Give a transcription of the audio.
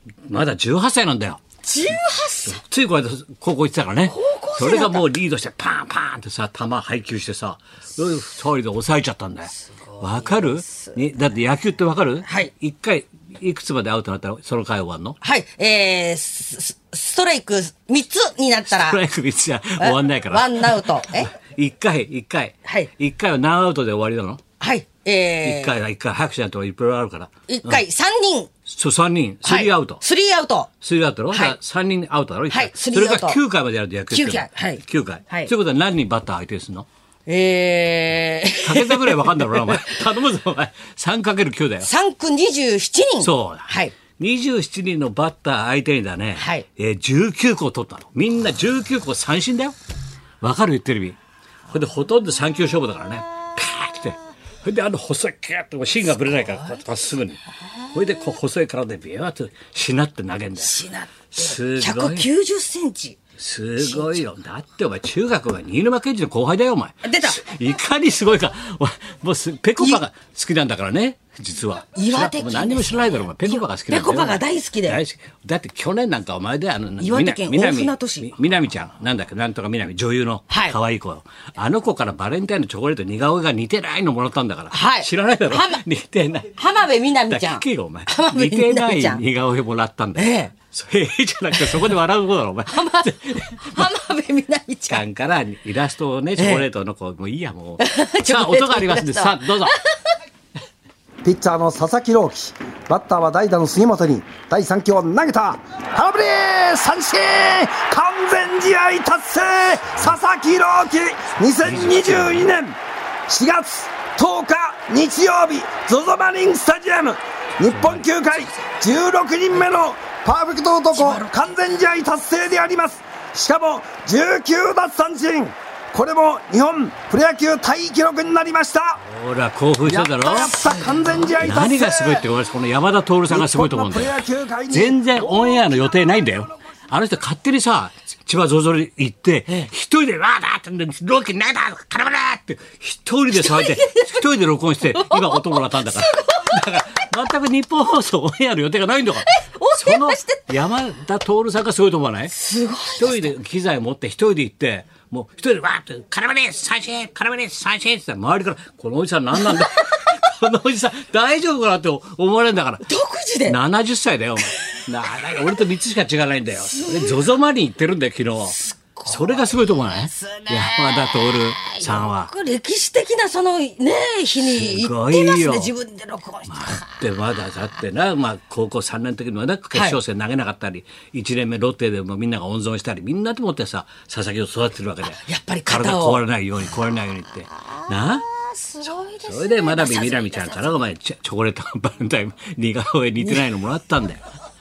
まだ18歳なんだよ。 18歳ついこの間高校行ってたからね校そ生だったれがもうリードしてパンパンってさ球配球してさ総理で抑えちゃったんだよわかる、ね、だって野球ってわかる、はい一回いくつまでアウトになったらその回終わんのはいえー、ススストライク3つになったらストライク3つじゃ終わんないからワンア ウトえ一回一回はい一回は何アウトで終わりなのはい一えー、回は一回早くしないといろいろあるから1回3人そう3人3アウト、スリーアウトスリーアウトだろ、はいだから三3人アウトだろ、一回はいスそリーアウれトが9回までやると野球って九回はい9回、はいということは何人バッター相手にするのえー、 かけたぐらいわかんだろうな、お 前。頼むぞ、お前。3かける9だよ。 3区27人そうだ。はい。 27人のバッター相手にだね、はいえー、19個取ったの。みんな19個三振だよ。わかる言ってる意味。これでほとんど3球勝負だからね。パーって。それであの細いキューって芯がぶれないから、こうまっすぐに。それでこう細い体でビューってしなって投げんだよ。しなってすごい。 190センチすごいよ。だってお前、中学は新沼健治の後輩だよ、お前。出たいかにすごいか。お前、もうす、ペコパが好きなんだからね、実は。岩手県もう何にも知らないだろ、お前。ペコパが好きなんだよペコパが大好きで大好き。だって去年なんかお前で、あの、岩手県みなみ大船渡市みみなみちゃん、なんだっけ、なんとかみなみ、女優のはい可愛い子、あの子からバレンタインのチョコレート似顔絵が似てないのもらったんだから。はい知らないだろはま。似てない。浜辺美波だちゃん聞けよ、お前浜。辺似美てな波いちゃん似顔絵もらったんだよ。ええそれじゃなくて、そこで笑う子だろ、お前。浜辺美波ちゃ 館んからイラストをねチョコレートの子、もういいやもう チョさあコレート音がありますんでイラストさあどうぞピッチャーの佐々木朗希、バッターは代打の杉本に、第3球を投げた、空振り三振完全試合達成佐々木朗希、2022年4月10日日曜日、ZOZO マリンスタジアム、日本球界16人目のパーフェクト男完全試合達成でありますしかも19奪三振これも日本プロ野球タイ記録になりましたほら興奮しやたっただやっろた完全試合達成何がすごいって俺この山田徹さんがすごいと思うんだよ日本のプロ野球界に全然オンエアの予定ないんだよあの人勝手にさ千葉ゾゾリ行って一人で「わーだ!」って「ロケないだ絡まれ!」って一人で騒い で一人で録音して今音もらったんだからだから全く日本放送オンエアの予定がないんだからオそンエのアして山田徹さんがすごいと思わないすごい一人で機材持って一人で行って、もう一人でわーって、空振り三振空振り三振って言ったら周りから、このおじさん何なんだ このおじさん大丈夫かなって思われるんだから。独自で70歳だよ、お前。な俺と3つしか違わないんだよ。で、ゾゾマリン行ってるんだよ、昨日。それがすごいと思わない山田徹さんは。歴史的なそのね日に行ってますね自分で録音して、でまだだってな、まあ、高校3年の時にまだ決勝戦投げなかったり、一1年目ロッテでもみんなが温存したりみんなと思ってさ佐々木を育ててるわけでやっぱり肩体を壊れないように壊れないようにってなあすごいですねそれでまだみみなみちゃんからお前チョチョコレートバレンタイン似顔絵似てないのもらったんだよ